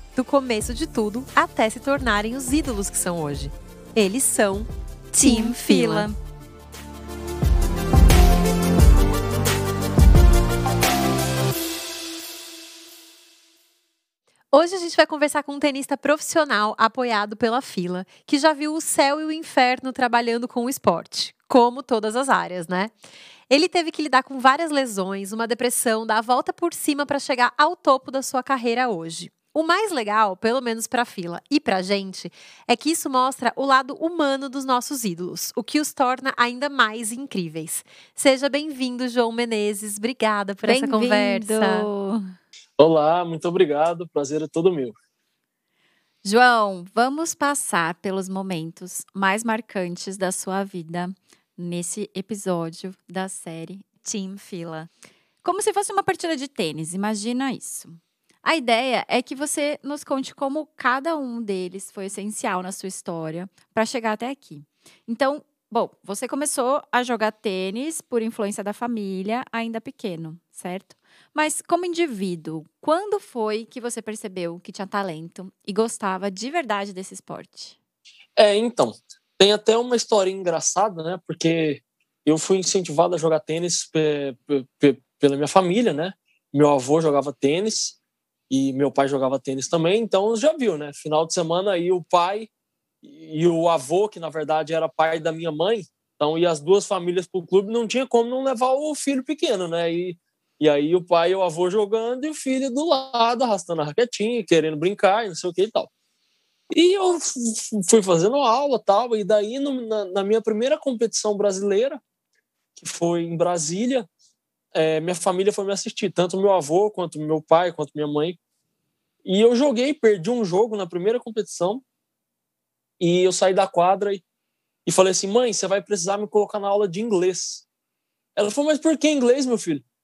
Do começo de tudo até se tornarem os ídolos que são hoje. Eles são Team Fila. Hoje a gente vai conversar com um tenista profissional apoiado pela fila, que já viu o céu e o inferno trabalhando com o esporte, como todas as áreas, né? Ele teve que lidar com várias lesões, uma depressão, dar a volta por cima para chegar ao topo da sua carreira hoje. O mais legal, pelo menos para a fila e para a gente, é que isso mostra o lado humano dos nossos ídolos, o que os torna ainda mais incríveis. Seja bem-vindo, João Menezes. Obrigada por essa conversa. Olá, muito obrigado. Prazer é todo meu. João, vamos passar pelos momentos mais marcantes da sua vida nesse episódio da série Team Fila. Como se fosse uma partida de tênis, imagina isso. A ideia é que você nos conte como cada um deles foi essencial na sua história para chegar até aqui. Então, bom, você começou a jogar tênis por influência da família, ainda pequeno, certo? Mas como indivíduo, quando foi que você percebeu que tinha talento e gostava de verdade desse esporte? É, então, tem até uma história engraçada, né? Porque eu fui incentivado a jogar tênis pela minha família, né? Meu avô jogava tênis e meu pai jogava tênis também, então já viu, né? Final de semana aí o pai e o avô, que na verdade era pai da minha mãe, então e as duas famílias para o clube, não tinha como não levar o filho pequeno, né? E e aí o pai e o avô jogando e o filho do lado arrastando a raquetinha, querendo brincar, não sei o que e tal. E eu fui fazendo aula tal, e daí no, na, na, minha primeira competição brasileira, que foi em Brasília, é, minha família foi me assistir, tanto meu avô, quanto meu pai, quanto minha mãe. E eu joguei, perdi um jogo na primeira competição, e eu saí da quadra e, e falei assim, mãe, você vai precisar me colocar na aula de inglês. Ela falou, mas por que inglês, meu filho?